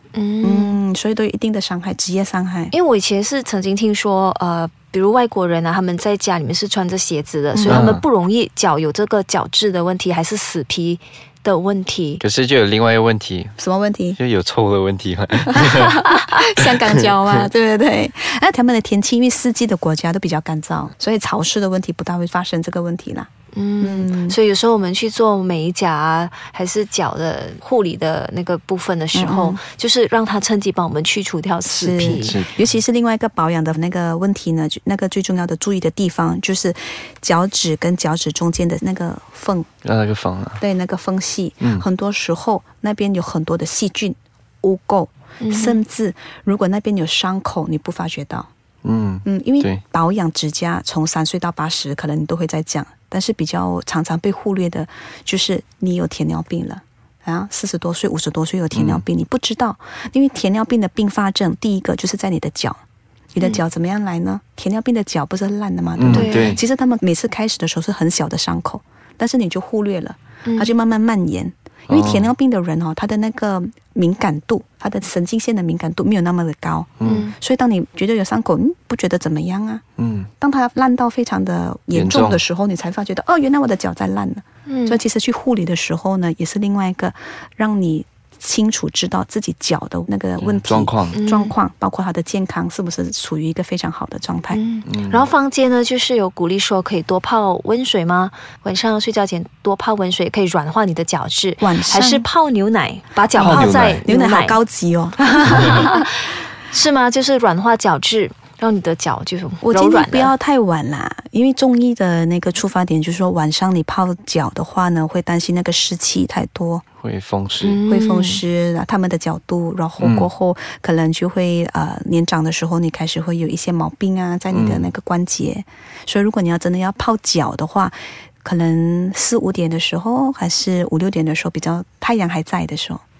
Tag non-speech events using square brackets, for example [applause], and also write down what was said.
嗯，嗯，所以都有一定的伤害，职业伤害。因为我以前是曾经听说，呃，比如外国人啊，他们在家里面是穿着鞋子嗯的，所以他们不容易脚有这个角质的问题，还是死皮的问题。可是就有另外一个问题，什么 [laughs] 问题？就有臭的问题 [laughs] 嘛。香港脚嘛，啊 [laughs] 对 [laughs] 不对？那他们的天气，因为四季的国家都比较干燥，所以潮湿的问题不大会发生这个问题啦。嗯，所以有时候我们去做美甲啊，还是脚的护理的那个部分的时候，就是让它趁机帮我们去除掉死皮。是尤其嗯是另外一个保养的那个问题呢，就那个最重要的注意的地方就是脚趾跟脚趾中间的那个缝，要那个缝啊，对那个缝隙，很多时候那边有很多的细菌、污垢，嗯甚至如果那边有伤口，你不发觉到，嗯，嗯，因对为保养指甲从三岁到八十，可能你都会在讲，但是比较常常被忽略的就是你有糖尿病了。啊，四十多岁、五十多岁有糖尿病，你不知道，因为糖尿病的并发症，第一个就是在你的脚，你的脚怎么样来呢？糖尿病的脚不是烂的吗？嗯对不嗯对？啊对对，其实他们每次开始的时候是很小的伤口，但是你就忽略了，它就慢慢蔓延。因为糖尿病的人哦，他的那个敏感度，他的神经线的敏感度没有那么的高，嗯，所以当你觉得有伤口，嗯，不觉得怎么样啊？嗯，当它烂到非常的严严重重的时候，你才发觉到哦，原来我的脚在烂了。嗯所以其实去护理的时候呢，也是另外一个让你清楚知道自己脚的那个问嗯题、状况，状况，包括它的健康是不是处于一个非常好的状态。嗯，然后坊间呢，就是有鼓励说可以多泡温水吗？晚上睡觉前多泡温水，可以软化你的角质。晚还上是泡牛奶，把脚泡泡牛在奶牛奶好高级哦！是吗？就是软化角质，让你的脚就是我柔建议软不的要太晚啦，因为中医的那个出发点就是说，晚上你泡脚的话呢，会担心那个湿气太多，会风湿，嗯会风湿，然后他们的角度，然后过后可能就会呃年长的时候，你开始会有一些毛病啊，在你嗯的那个关节，所以如果你要真的要泡脚的话。可能四五点的时候，还是五六点的时候，比较太阳还在的时候，